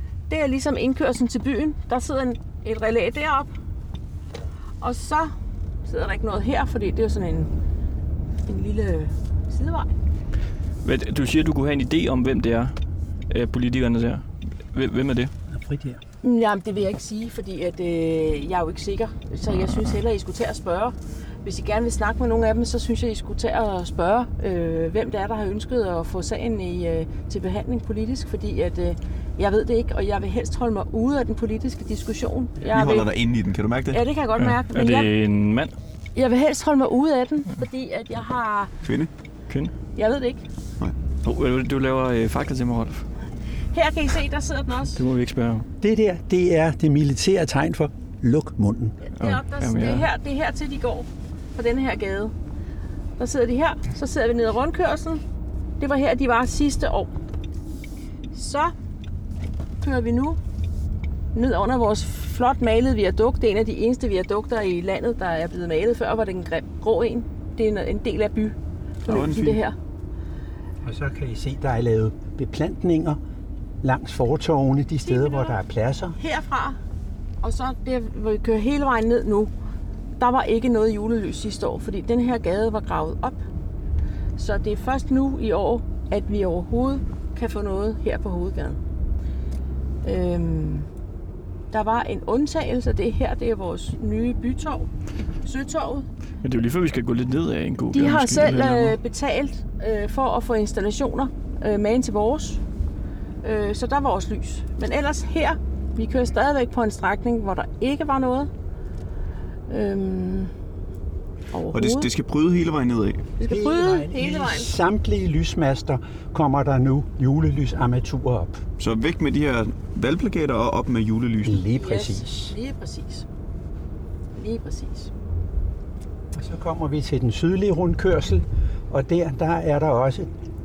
det er ligesom indkørslen til byen. Der sidder en, et relæ deroppe. Og så sidder der ikke noget her, fordi det er jo sådan en, en lille sidevej. Hvad- Du siger, at du kunne have en idé om, hvem det er, øh, politikerne der. Hvem er det? Er frit her. Jamen, det vil jeg ikke sige, fordi at, øh, jeg er jo ikke sikker. Så jeg synes hellere, I skulle tage at spørge. Hvis I gerne vil snakke med nogle af dem, så synes jeg, I skulle tage og spørge, øh, hvem det er, der har ønsket at få sagen i, øh, til behandling politisk. Fordi at, øh, jeg ved det ikke, og jeg vil helst holde mig ude af den politiske diskussion. Vi Jeg holder vil, dig inde i den, kan du mærke det? Ja, det kan jeg godt mærke. Er Men det jeg, en mand? jeg vil helst holde mig ude af den, fordi at jeg har... Kvinde? Kvinde? Jeg ved det ikke. Oh, du, du laver øh, fakta til mig, Rolf. Her kan I se, der sidder den også. Det må vi ikke spørge om. Det der, det er det militære tegn for luk munden. Deroppe, der, Jamen, det, er ja. her, det er her til, de går på denne her gade. Der sidder de her, så sidder vi nede i rundkørselen. Det var her, de var sidste år. Så kører vi nu ned under vores flot malede viadukt. Det er en af de eneste viadukter i landet, der er blevet malet. Før var det en grim- grå en. Det er en, del af by. den det her. Og så kan I se, der er lavet beplantninger langs fortovene, de steder, hvor der er pladser. Herfra, og så der, hvor vi kører hele vejen ned nu, der var ikke noget julelys sidste år, fordi den her gade var gravet op. Så det er først nu i år, at vi overhovedet kan få noget her på hovedgaden. Øhm, der var en undtagelse, det her det er vores nye bytorv, Søtorvet. Men det er jo lige før, vi skal gå lidt ned af en god De har selv øh, betalt øh, for at få installationer øh, med ind til vores. Øh, så der var også lys. Men ellers her, vi kører stadigvæk på en strækning, hvor der ikke var noget. Øhm, Og det, det skal bryde hele vejen nedad. vi skal bryde hele vejen. I samtlige lysmaster kommer der nu julelysarmaturer op. Så væk med de her valgplakater og op med julelysen. Lige præcis. Yes, lige præcis. Lige præcis. Og så kommer vi til den sydlige rundkørsel, og der, der er der også